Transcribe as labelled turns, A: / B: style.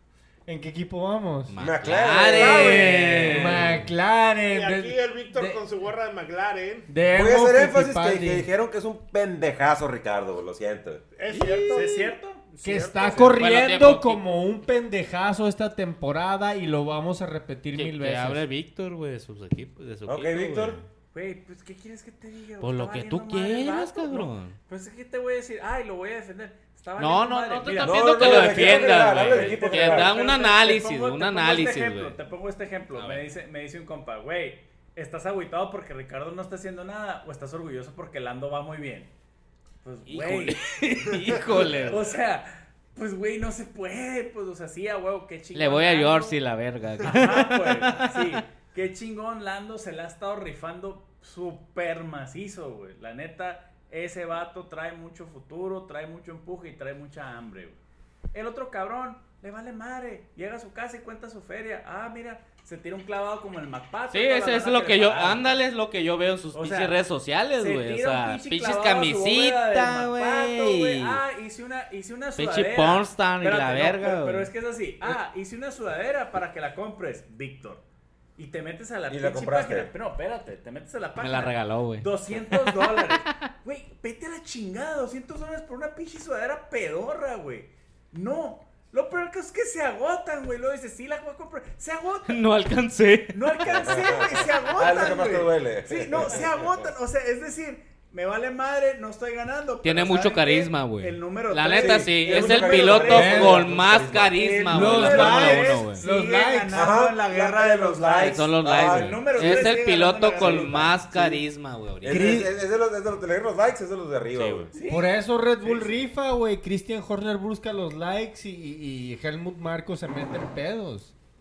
A: ¿En qué equipo vamos? Ah,
B: McLaren.
C: Y
A: McLaren.
C: aquí
A: de-
C: el Víctor
A: de-
C: con su gorra de McLaren.
A: de
D: Voy a
A: Emo
D: hacer énfasis que,
A: Fittipaldi,
D: que dijeron que es un pendejazo, Ricardo, lo siento.
C: Es cierto.
E: ¿Sí ¿Es cierto?
A: Que
C: Cierto,
A: está
C: sí.
A: corriendo
B: Bueno, tiempo,
A: como un pendejazo esta temporada y lo vamos a repetir
B: Que,
A: mil
B: que
A: veces.
B: hable Víctor, güey, de sus equipos. De su
D: Ok,
B: equipo,
D: Víctor.
B: güey.
E: Güey, pues ¿qué quieres que te diga?
B: Por lo
E: Está
B: que tú
E: valiendo madre el
B: quieras,
E: vato, ¿no?
B: cabrón.
E: Pues es que te voy a decir, ay, lo voy a defender. Está
B: No,
E: valiendo
B: no,
E: madre.
B: no te
E: Mira,
B: están
D: no,
B: pidiendo
D: no,
B: que
D: no,
B: lo
D: no,
B: defiendas,
D: no, no, no,
B: güey.
D: equipo
B: Que
D: general.
B: da
D: Hagan
B: un
E: Pero te- te
B: análisis,
E: pongo-
B: un
E: te pongo este
B: análisis,
E: ejemplo,
B: güey.
E: Te pongo este ejemplo.
B: A
E: Me
B: ver.
E: dice, me dice un compa, güey, ¿estás agüitado porque Ricardo no está haciendo nada o estás orgulloso porque Lando va muy bien? Pues, güey.
B: Híjole. Híjole.
E: O
B: güey.
E: sea, pues, güey, no se puede. Pues, o sea, sí, a huevo, qué chingón.
B: Le voy a
E: Lando.
B: George y la verga.
E: Ajá, güey. Sí, qué chingón Lando se la ha estado rifando súper macizo, güey. La neta, ese vato trae mucho futuro, trae mucho empuje y trae mucha hambre, güey. El otro cabrón le vale madre, llega a su casa y cuenta su feria. Ah, mira, se tira un clavado como el MacPato.
B: Sí, ese es lo que yo, ándale, es lo que yo veo en sus
E: O
B: pinches
E: sea,
B: redes sociales,
E: Se
B: güey. O
E: tira un
B: sea,
E: pinche
B: pinches
E: clavado a su
B: camisita,
E: bóveda del MacPato,
B: güey.
E: Ah, hice una, hice una
B: Pinche
E: sudadera.
B: pornstar y la
E: Espérate, no,
B: verga,
E: pero,
B: güey.
E: pero es que es así. Ah, hice una sudadera para que la compres, Víctor. Y te metes a la
D: Y la
E: pinche
D: compraste.
E: página. Pero no, espérate, te metes a la
B: Me
E: página.
B: la regaló, güey.
E: 200 dólares. Güey, vete a la chingada. 200 dólares por una pinche sudadera pedorra, güey. No. Lo peor que es que se agotan, güey. Luego dices, sí, la voy a comprar. Se agotan.
B: No alcancé.
E: No alcancé, güey, se
D: Ah, es lo que
E: agotan.
D: más te
E: güey.
D: duele.
E: Sí, no, se agotan. O sea, es decir, me vale madre, no estoy ganando.
B: Tiene
E: pero
B: mucho
E: ¿saben qué?
B: carisma, güey.
E: El número
B: La
E: tres-
B: neta,
D: sí,
B: sí.
D: tiene
B: Es
D: mucho
B: el
D: carisma.
B: piloto
E: Eh,
B: con
D: mucho
B: más
D: carisma.
B: carisma,
E: el
B: güey.
A: Los
B: la
E: número
B: Fórmula
A: likes.
E: tres
B: Uno, güey.
E: sigue
A: Los likes.
E: ganando en la guerra de los likes.
B: Son los
D: Ah,
B: likes,
E: el
B: güey.
E: número tres
B: Es el
E: sigue
B: piloto
E: ganando
B: con
E: gasolina.
B: más carisma, güey. ahorita.
D: Es, es- es de los, es de los, de leer los likes, es de los de arriba,
B: Sí,
D: güey.
E: Sí.
A: Por eso Red Bull
E: Sí, sí.
A: rifa, güey. Christian Horner busca los likes y, y- y Helmut Marko se mete en pedos.